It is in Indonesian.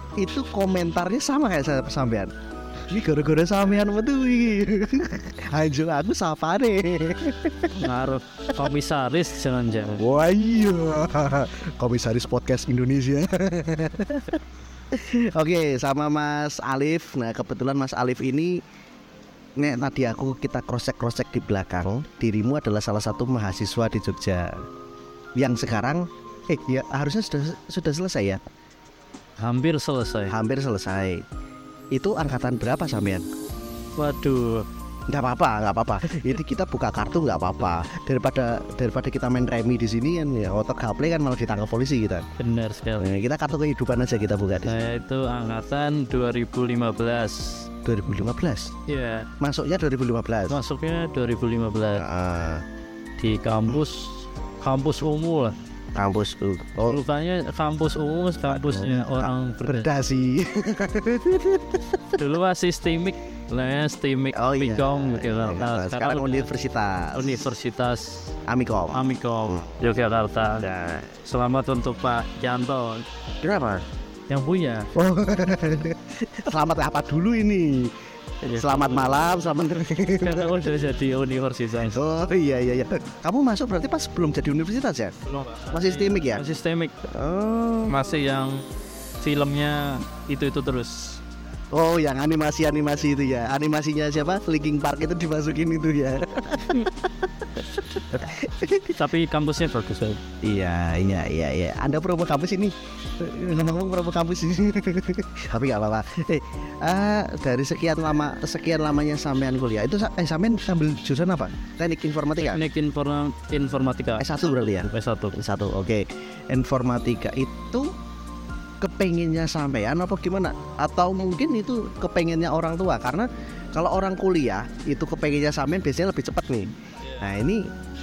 itu komentarnya sama kayak saya sampean ini gara-gara sampean metu iki. Anjing aku sapa deh ngaruh komisaris jangan-jangan Wah iya Komisaris Podcast Indonesia Oke sama Mas Alif Nah kebetulan Mas Alif ini Nek tadi aku kita cross-check-cross-check di belakang Dirimu adalah salah satu mahasiswa di Jogja Yang sekarang Eh ya harusnya sudah, sudah selesai ya hampir selesai Hampir selesai Itu angkatan berapa sampean? Waduh, Nggak apa-apa, nggak apa-apa. Itu kita buka kartu nggak apa-apa. Daripada daripada kita main remi di sini kan ya otak gaple kan malah ditangkap polisi kita. benar sekali. Nah, kita kartu kehidupan aja kita buka di sini. Saya itu angkatan 2015. 2015. Ya, Masuknya Oh. 2015. masuknya 2015 Ah, di kampus kampus umum lah. kampus tuh. Oh, ya. Ah, Rupanya kampus umum kampusnya orang berda. berdasi. Dulu masih sistemik, lah ya, sistemik Oh iya. Pikom gitu. Iya, Nah, Sekarang udah universitas. Universitas Amikom. Ah. Amikom Hmm. Yogyakarta. Nah, Selamat untuk Pak Yanto kenapa? yang punya. Oh. selamat apa dulu ini? Iya. Selamat malam, selamat Karena udah Kan jadi universitas. Oh iya iya iya. Kamu masuk berarti pas belum jadi universitas ya? Masih sistemik ya? Masih sistemik. Oh. masih yang filmnya itu itu terus Oh, yang animasi-animasi itu ya. Animasinya siapa? Linkin Park itu dimasukin itu ya. tapi kampusnya bagus banget. Iya, iya, iya, iya. Anda promo kampus ini. Ngomong-ngomong promo kampus ini. Tapi nggak apa-apa. Eh, ah, dari sekian lama sekian lamanya sampean kuliah itu sa- eh sampean sambil jurusan apa? Teknik informatika. teknik inform- informatika S1 berarti ya? S1 S1. Oke. Informatika itu kepengennya sampean apa gimana? Atau mungkin itu kepengennya orang tua karena kalau orang kuliah itu kepengennya sampean biasanya lebih cepat nih. Nah, ini